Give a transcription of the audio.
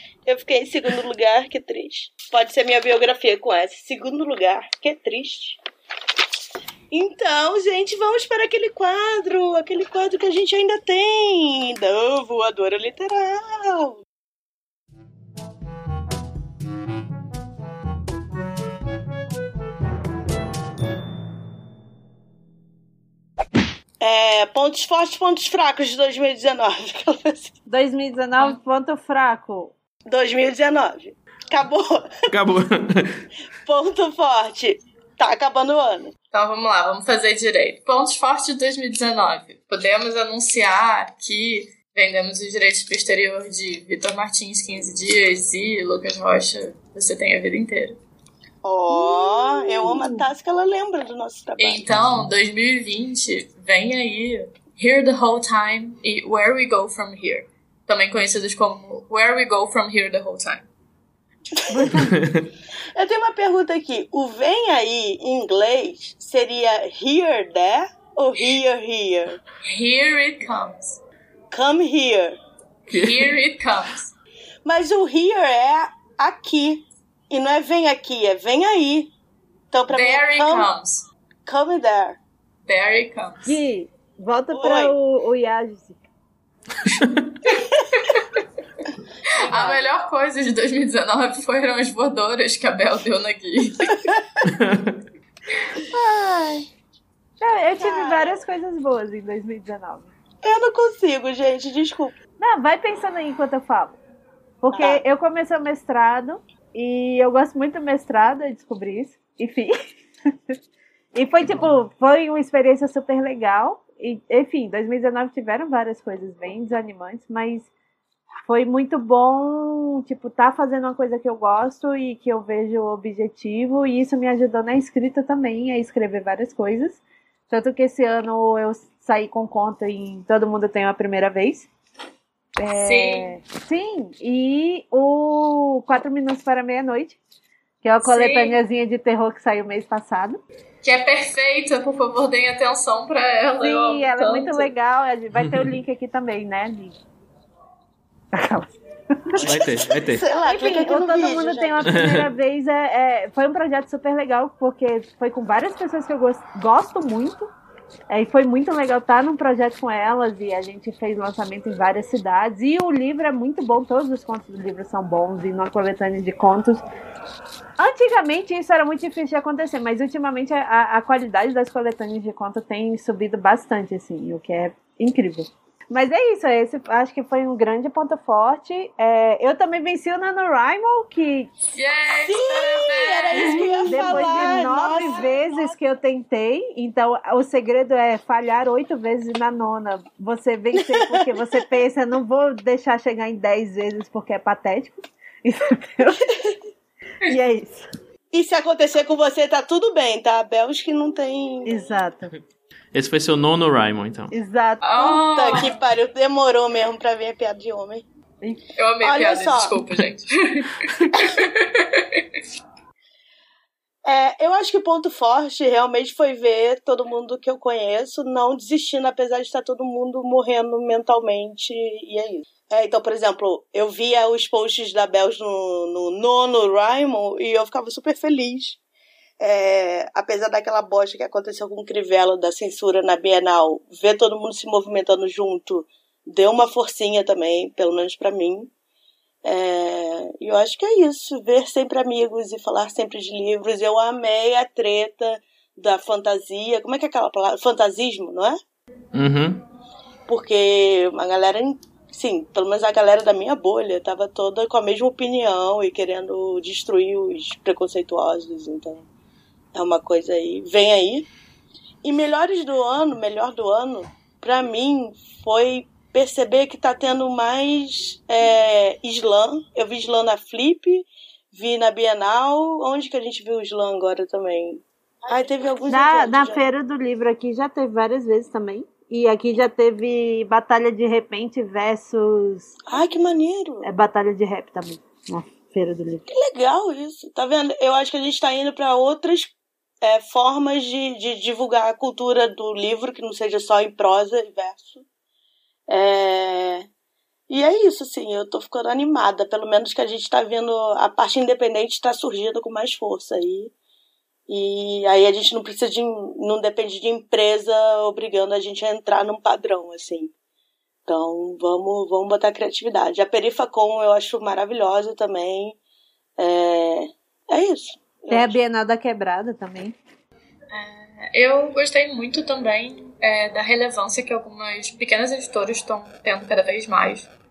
Eu fiquei em segundo lugar, que triste. Pode ser minha biografia com essa. Segundo lugar, que triste. Então, gente, vamos para aquele quadro. Aquele quadro que a gente ainda tem. Da voadora literal. É, pontos fortes, pontos fracos de 2019. 2019, Ah. ponto fraco. 2019. Acabou. Acabou. Ponto forte. Tá acabando o ano. Então vamos lá, vamos fazer direito. Pontos fortes de 2019. Podemos anunciar que vendemos os direitos pro exterior de Vitor Martins 15 dias e Lucas Rocha, você tem a vida inteira. Hum. Ó, eu amo a Tassi que ela lembra do nosso trabalho. Então, 2020, vem aí Here the Whole Time e Where We Go From Here. Também conhecidos como Where We Go From Here the Whole Time. Eu tenho uma pergunta aqui. O vem aí em inglês seria here there ou here here? Here it comes. Come here. Here it comes. Mas o here é aqui. E não é vem aqui, é vem aí. Então pra There mim é it come, comes. come there. There it comes. Gui, volta Oi. para o, o Iage. A melhor coisa de 2019 foram as voadoras que a Bel deu na Gui. Eu, eu tive várias coisas boas em 2019. Eu não consigo, gente, desculpa. Não, vai pensando aí enquanto eu falo. Porque Tá. eu comecei o mestrado e eu gosto muito do mestrado, eu descobri isso. Enfim. e foi tipo, foi uma experiência super legal. E, enfim, 2019 tiveram várias coisas bem desanimantes, mas foi muito bom, tipo, tá fazendo uma coisa que eu gosto e que eu vejo o objetivo, e isso me ajudou na escrita também, a escrever várias coisas. Tanto que esse ano eu saí com conta em Todo Mundo Tem uma Primeira Vez. É. Sim. Sim, e o Quatro Minutos para Meia-Noite, que é uma Sim. coletâneazinha de terror que saiu mês passado. Que é perfeita, por favor, deem atenção pra ela. eu amo Sim, ela é tanto. muito legal. a gente- Vai ter o link aqui também, né, Tá Link? Vai ter, vai ter. Sei lá, Enfim, clica o aqui no Todo vídeo, Mundo gente. Tem Uma Primeira Vez é, é- foi um projeto super legal, porque foi com várias pessoas que eu gos- gosto muito. É, e foi muito legal estar num projeto com elas e a gente fez lançamento em várias cidades. E o livro é muito bom, todos os contos do livro são bons e numa coletânea de contos. Antigamente isso era muito difícil de acontecer, mas ultimamente a, a qualidade das coletâneas de contos tem subido bastante, assim, o que é incrível. Mas é isso, esse acho que foi um grande ponto forte. É, eu também venci o NaNoWriMo, que Yay, Sim, é era É isso que eu ia depois falar. de nove nossa. vezes que eu tentei, então o segredo é falhar oito vezes na nona. Você vencer porque você pensa, não vou deixar chegar em dez vezes porque é patético. Entendeu? E é isso. E se acontecer com você, tá tudo bem, tá? Belge que não tem. Exato. Esse foi seu nono Raimon, então. Exato. Ah, Puta que pariu, demorou mesmo pra ver a piada de homem. Eu amei a Olha piada, só. desculpa, gente. É, eu acho que o ponto forte realmente foi ver todo mundo que eu conheço não desistindo, apesar de estar todo mundo morrendo mentalmente, e é isso. É, então, por exemplo, eu via os posts da Bells no, no nono Raimon e eu ficava super feliz. É, apesar daquela bosta que aconteceu com o Crivella da censura na Bienal, ver todo mundo se movimentando junto deu uma forcinha também, pelo menos pra mim. É, e eu acho que é isso, ver sempre amigos e falar sempre de livros. Eu amei a treta da fantasia. Como é que é aquela palavra? Fantasismo, não é? Uhum. Porque a galera, sim, pelo menos a galera da minha bolha, tava toda com a mesma opinião e querendo destruir os preconceituosos. Então, é uma coisa aí. Vem aí. E melhores do ano, melhor do ano, pra mim, foi perceber que tá tendo mais é, slam. Eu vi slam na Flip, vi na Bienal. Onde que a gente viu o slam agora também? Ai, teve alguns Na, eventos na já. feira do livro aqui já teve várias vezes também. E aqui já teve Batalha de Repente versus Ai, que maneiro! é, Batalha de Rap também. Na feira do livro. Legal isso, tá vendo? Eu acho que a gente tá indo para outras é, formas de, de divulgar a cultura do livro, que não seja só em prosa e verso. É, E é isso, assim, eu tô ficando animada, pelo menos que a gente tá vendo, a parte independente tá surgindo com mais força aí. E aí a gente não precisa de, não depende de empresa obrigando a gente a entrar num padrão, assim. Então, vamos, vamos botar a criatividade. A Perifacom eu acho maravilhosa também. É, é isso. Eu Tem a acho. Bienal da Quebrada também. Eu gostei muito também é, da relevância que algumas pequenas editoras estão tendo cada vez mais.